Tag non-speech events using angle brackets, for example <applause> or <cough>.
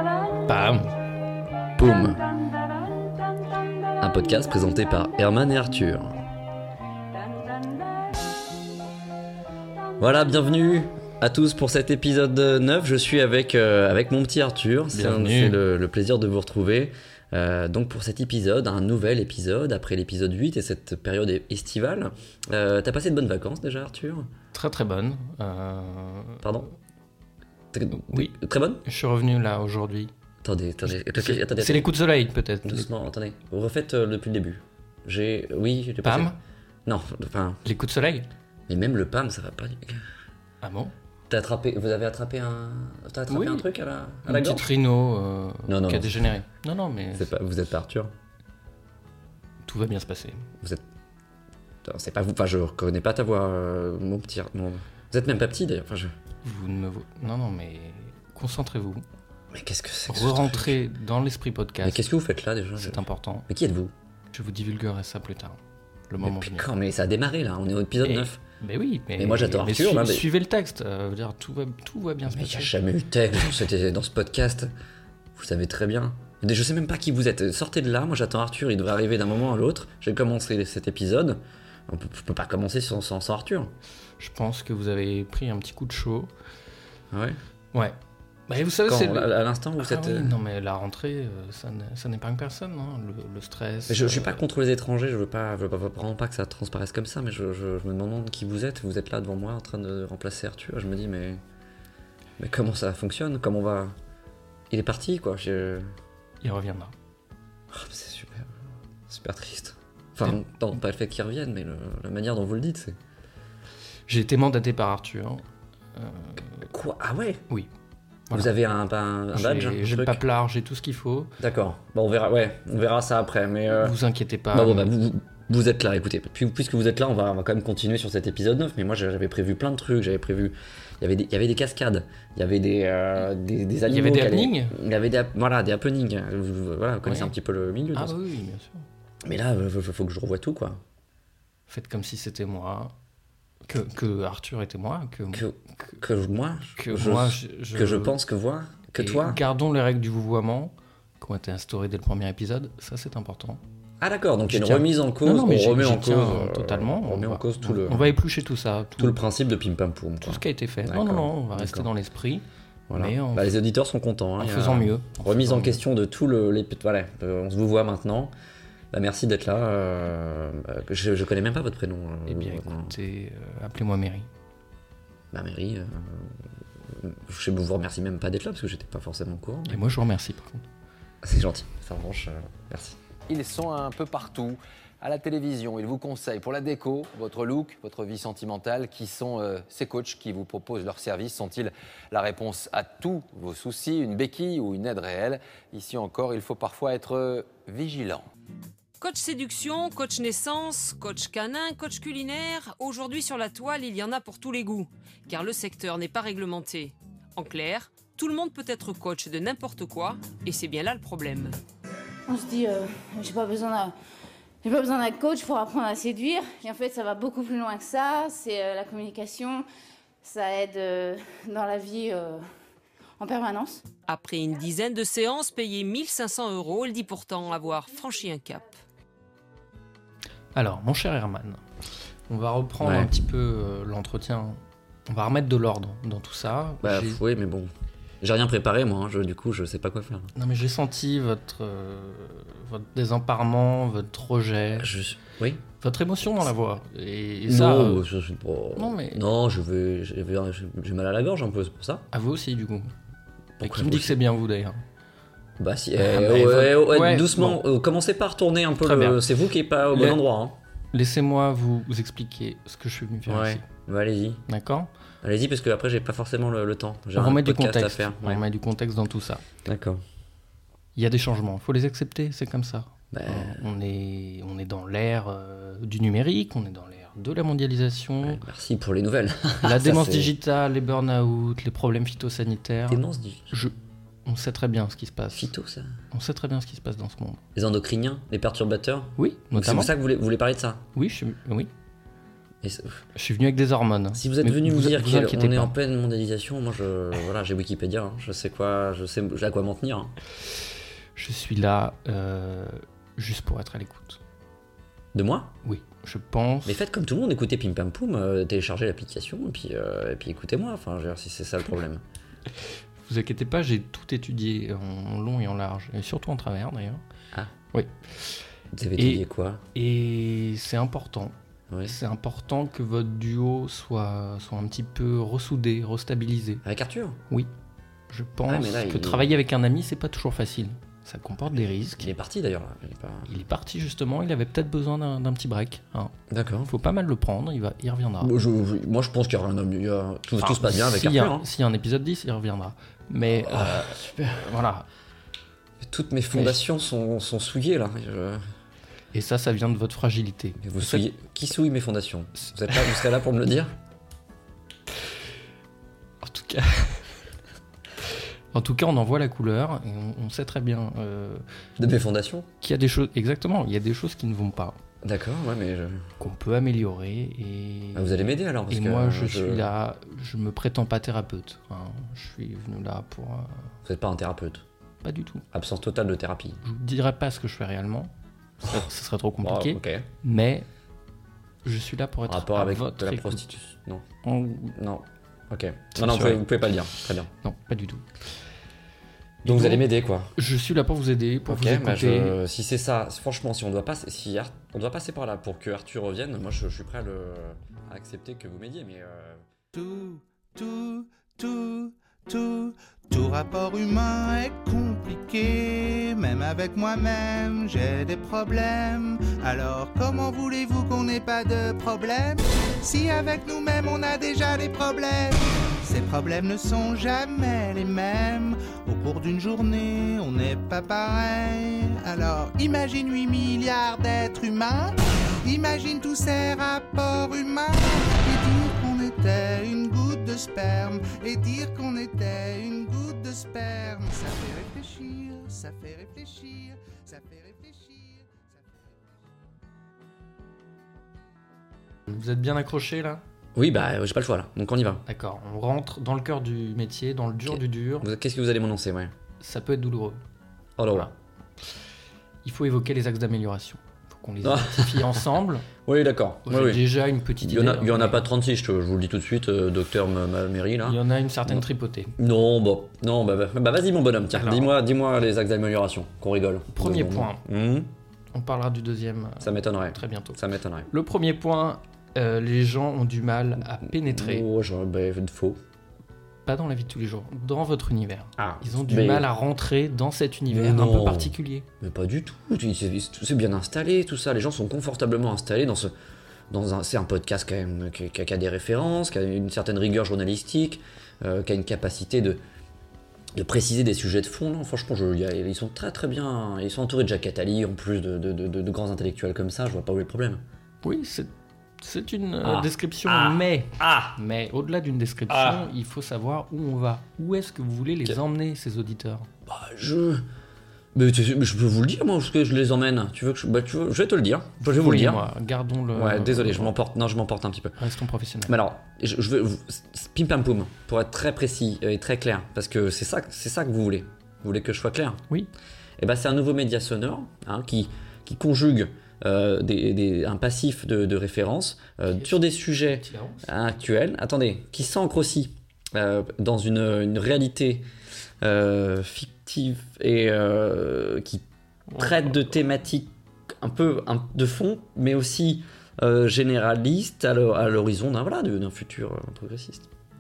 bam, boum. Un podcast présenté par Herman et Arthur. Voilà, bienvenue à tous pour cet épisode 9. Je suis avec, euh, avec mon petit Arthur. C'est un- Bienvenue. c'est le, le plaisir de vous retrouver. Euh, donc pour cet épisode, un nouvel épisode après l'épisode 8 et cette période estivale. Euh, T'as passé de bonnes vacances déjà Arthur Très très bonne. Euh, Pardon T'as- Oui. Très bonne Je suis revenu là aujourd'hui. Attendez, attendez, attendez, C'est attendez. c'est les coups de soleil peut-être. Doucement, attendez. Vous refaites euh, depuis le début. J'ai. Oui, j'ai passé- Pam Non, enfin. Les coups de soleil Mais même le PAM, ça va pas. Ah bon T'as attrapé. Vous avez attrapé un. T'as attrapé Oui. un truc à la, à Un la petit gorge rhino euh, Ah, Non, non, qui a non. dégénéré. Non, non, mais C'est pas- Vous êtes pas Arthur tout va bien se passer. Vous êtes. Attends, C'est pas vous. Enfin, je reconnais pas ta voix, euh, mon petit. mon- Vous êtes même pas petit d'ailleurs. Enfin, je. Vous ne me... vo- Non, non, mais concentrez-vous. Mais qu'est-ce que c'est que ce truc Rentrez dans l'esprit Mais podcast. qu'est-ce que vous faites là déjà je- C'est important. Mais qui êtes-vous Je vous divulguerai ça plus tard. Le Mais moment puis venu. quand Mais ça a démarré là, on est au épisode Et- 9. Mais oui, mais, Mais moi, j'adore mais Arthur, su- là, mais- Suivez le texte. euh, veut dire, tout, va, tout va bien se Mais il n'y a passer. jamais eu de texte dans, cette- dans ce podcast. Vous savez très bien. Je sais même pas qui vous êtes. Sortez de là, moi j'attends Arthur, il devrait arriver d'un moment à l'autre. J'ai commencé cet épisode. On peut, je peux pas commencer sans, sans, sans Arthur. Je pense que vous avez pris un petit coup de chaud. Ah Ouais. Ouais. Bah, vous savez, Quand- c'est à le... à l'instant où vous Ah êtes. oui, euh, non mais la rentrée, euh, ça n- ça n'épargne personne, hein, le, le stress. mais je, je suis euh, pas contre les étrangers, je veux pas, je veux pas, vraiment pas que ça transparaisse comme ça, mais je, je- je me demande qui vous êtes. Vous êtes là devant moi en train de remplacer Arthur. Je me dis, mais. Mais comment ça fonctionne Comment on va. Il est parti quoi. Je... Il reviendra. Ah, mais c'est super, super triste. Enfin, non, pas le fait qu'ils reviennent, mais le- la manière dont vous le dites, c'est. J'ai été mandaté par Arthur. Quoi Ah ouais Oui. Vous Voilà. avez un, pas un- un badge un J'ai j'ai le truc paplard, j'ai tout ce qu'il faut. D'accord. Bon, on verra. Ouais, on verra ça après. Mais euh, Vous inquiétez pas. bah, bon, bah, vous, vous- vous êtes là. Écoutez, puis, puisque vous êtes là, on va, on va quand même continuer sur cet épisode 9. Mais moi, j'avais prévu plein de trucs. J'avais prévu. Il y avait des, il y avait des cascades. Il y avait des, euh, des, des Il animaux. y avait des qui allaient- happenings Il y avait des, hap- voilà, des happenings. Vous- vous- Voilà, vous connaissez Ouais. un petit peu le milieu. Ah donc. oui, oui, bien sûr. Mais là, il faut, faut que je revoie tout, quoi. Faites comme si c'était moi. Que, que Arthur était moi. Que, Que, que moi, que moi, je, je- que je pense que voir, que Et toi. Gardons les règles du vouvoiement qui ont été instaurées dès le premier épisode. Ça, c'est important. Ah d'accord, donc il y a Je une tiens- remise en cause, non, non, mais on j'y- remet j'y en cause tiens, euh, totalement. on remet va- en cause tout le On va éplucher tout ça. Tout, tout le principe de pim pam poum. tout quoi. ce qui a été fait. D'accord. Non, non, non, on va rester D'accord. dans l'esprit Voilà. mais en- Bah, les auditeurs sont contents. hein, en il y a faisant mieux. Remise euh, faisant en mieux. question de tout le. les- voilà, euh, on se vous voit maintenant. Bah, merci d'être là. euh, bah, je, je connais même pas votre prénom. euh, Eh bien, maintenant. écoutez, euh, appelez-moi Mary. Bah, Mary, euh, je vous remercie même pas d'être là parce que j'étais pas forcément au courant. Ah, Et moi, je vous remercie, par contre. C'est gentil. Ça en revanche, euh, merci. Ils sont un peu partout. À la télévision, ils vous conseillent pour la déco, votre look, votre vie sentimentale, qui sont euh, ces coachs qui vous proposent leurs services. Sont-ils la réponse à tous vos soucis, une béquille ou une aide réelle Ici encore, il faut parfois être euh, vigilant. Coach séduction, coach naissance, coach canin, coach culinaire, aujourd'hui sur la toile, il y en a pour tous les goûts, car le secteur n'est pas réglementé. En clair, tout le monde peut être coach de n'importe quoi, et c'est bien là le problème. On se dit, euh, j'ai pas besoin d'un, j'ai pas besoin d'un coach pour apprendre à séduire. Et en fait, ça va beaucoup plus loin que ça. C'est euh, la communication, ça aide euh, dans la vie euh, en permanence. Après une dizaine de séances payées 1500 euros, elle dit pourtant avoir franchi un cap. Alors, mon cher Herman, on va reprendre Ouais. un petit peu euh, l'entretien. On va remettre de l'ordre dans tout ça. Bah, J'ai- oui, mais bon. J'ai rien préparé moi, hein, je- du coup je sais pas quoi faire. Non, mais j'ai senti votre, euh, votre désemparement, votre rejet, Je- Oui votre émotion dans la voix. Et, et non, ça, euh, mais je, je- bon, non, mais- non, je vais, j'ai j'ai mal à la gorge un peu, c'est pour ça. à vous aussi, du coup. Et Pourquoi qui me dit vous que c'est bien vous, d'ailleurs Bah si, Ah, eh, bah, ouais, ouais, votre- ouais, ouais, doucement, euh, commencez par tourner un peu. Très le- bien. C'est vous qui est pas au bon Le- endroit. hein. Laissez-moi vous, vous expliquer ce que je suis venu faire ici. Bah, allez-y, D'accord allez-y parce que après j'ai pas forcément le, le temps. J'ai On un remet du podcast contexte. à faire. On ouais. remet du contexte dans tout ça. D'accord. Il y a des changements, faut les accepter, c'est comme ça. Bah, Euh, On est, on est dans l'ère euh, du numérique, on est dans l'ère de la mondialisation, ouais, euh, merci pour les nouvelles. <laughs> la Ça, démence c'est- digitale, les burn-out, les problèmes phytosanitaires. Démence du Je- On sait très bien ce qui se passe. phyto ça. On sait très bien ce qui se passe dans ce monde. Les endocriniens, les perturbateurs. Oui, Donc, C'est notamment. pour ça que vous voulez, vous voulez parler de ça. Oui, je suis- oui. Et c'est- Je suis venu avec des hormones. si vous êtes Mais venu me dire vous qu'on inquiétez est pas. en pleine mondialisation, moi je <laughs> voilà, j'ai Wikipédia, hein, je sais quoi, je sais à quoi m'en tenir. hein. Je suis là euh, juste pour être à l'écoute. De moi Oui, je pense. Mais faites comme tout le monde, écoutez Pim Pam Poum, euh, téléchargez l'application et puis euh, et puis écoutez-moi. Enfin, je veux dire, si c'est ça le problème. Vous inquiétez pas, j'ai tout étudié en long et en large, et surtout en travers d'ailleurs. Vous avez Et- étudié quoi Et c'est important. Ouais. C'est important que votre duo soit, soit un petit peu ressoudé, restabilisé. Avec Arthur Je pense Ah, mais là, que il- travailler avec un ami, c'est pas toujours facile. Ça comporte des risques. Il est parti d'ailleurs là. il est pas- Il est parti justement, il avait peut-être besoin d'un d'un petit break. hein. D'accord. Faut pas mal le prendre, il, va, il reviendra. Bon, je- je- moi je pense qu'il y aura un homme. il y a- Tout, Enfin, tout se passe bien avec s'il y a- Arthur. hein. Oh, S'il y a un épisode 10, il reviendra. Mais euh, voilà. hein. Toutes mes fondations sont, sont souillées là. Je- Et ça, ça vient de votre fragilité. Et vous souillez- Qui souille mes fondations Vous êtes pas, vous serez là pour me le dire En tout cas. <laughs> En tout cas, on en voit la couleur et on, on sait très bien euh, De mes fondations qu'il y a des choses. Exactement, il y a des choses qui ne vont pas, D'accord, ouais, mais je- qu'on peut améliorer. Et, Ah, vous allez m'aider alors parce et que moi, euh, je, suis là, je me prétends pas thérapeute. hein. Je suis venu là pour. euh, Vous n'êtes pas un thérapeute. pas du tout. Absence totale de thérapie. Je vous dirai pas ce que je fais réellement. Ça, ce <laughs> serait trop Bon, compliqué. Ah, ok. Mais je suis là pour En être. rapport à avec votre de la écoute. prostitution. Non. En- Non. Ok. C'est Non, non, vous pouvez, sûr. vous pouvez pas le dire. Très bien. Non, pas du tout. Donc vous vous- allez m'aider quoi. Je suis là pour vous aider, pour Ok, vous bah écouter. je- si c'est ça, franchement, si on doit passer, si Ar- on doit passer par là pour que Arthur revienne, moi je, je suis prêt à, le- à accepter que vous m'aidiez, mais. euh, Tout, tout, tout, tout, tout rapport humain est compliqué. Même avec moi-même, j'ai des problèmes. Alors comment voulez-vous qu'on n'ait pas de problème Si avec nous-mêmes on a déjà des problèmes, ces problèmes ne sont jamais les mêmes. Au cours d'une journée, on n'est pas pareil. Alors imagine 8 milliards d'êtres humains. Imagine tous ces rapports humains et dire qu'on était une goutte de sperme et dire qu'on était une goutte de sperme. Ça fait réfléchir, ça fait réfléchir, ça fait réfléchir. ça fait réfléchir. Vous êtes bien accrochés là Oui, bah euh, j'ai pas le choix là, donc on y va. D'accord, on rentre dans le cœur du métier, dans le dur Ok. du dur. Vous- Qu'est-ce que vous allez m'annoncer, ouais Ça peut être douloureux. Oh là là. Voilà. Il faut évoquer les axes d'amélioration. Il faut qu'on <laughs> les Ah. identifie ensemble. Oui, d'accord. J'ai Oui, oui. déjà une petite Il idée. hein, y en a, il y en a mais pas 36, je, te- je vous le dis tout de suite, euh, docteur Ma- Ma- Mairie là. Il y en a une certaine Non. tripotée. Non, bon, non, bah, bah, bah, vas-y mon bonhomme, tiens, Alors. dis-moi, dis-moi les axes d'amélioration, qu'on rigole. Premier Deux point. secondes. Hmm, On parlera du deuxième euh, ça m'étonnerait, très bientôt. ça m'étonnerait. Le premier point, euh, les gens ont du mal à pénétrer, Oh, genre, bah, faux. pas dans la vie de tous les jours, dans votre univers. Ah, Ils ont du mais- mal à rentrer dans cet univers un non. peu particulier. Mais pas du tout. C'est- c'est- C'est bien installé, tout ça. Les gens sont confortablement installés dans ce. Dans un, c'est un podcast quand même qui, qui a- qui a des références, qui a une certaine rigueur journalistique, euh, qui a une capacité de, de préciser des sujets de fond. Non, franchement, je, il y a- ils sont très très bien. Ils sont entourés de Jacques Attali, en plus de, de- de- de- de grands intellectuels comme ça. Je vois pas où est le problème. Oui, c'est- c'est une euh, Ah. description, Ah. mais, Ah mais au-delà d'une description, Ah. il faut savoir où on va. Où est-ce que vous voulez les Ok. emmener, ces auditeurs Ah, Je. Mais, tu- mais je peux vous le dire, moi, où est-ce que je les emmène. Tu veux que je. bah, tu veux- je vais te le dire. Je vais vous le dire. Moi, gardons le. Euh, Ouais, désolé, je Bah, m'emporte. Non, je m'emporte un petit peu. Restons professionnels. Mais alors, je, je veux. vous- Pim pam poum, pour être très précis et très clair, parce que c'est ça, c'est ça que vous voulez. Vous voulez que je sois clair Oui. Et ben, c'est un nouveau média sonore hein, qui, qui conjugue euh, des- des- un passif de, de référence euh, Qui est- sur des sujets Petit Larousse. actuels, attendez, qui s'ancre aussi euh, dans une, une réalité euh, fictive et euh, qui traite de thématiques un peu un- de fond, mais aussi euh, généraliste à l'ho- à l'horizon d'un voilà, de- d'un futur euh, progressiste.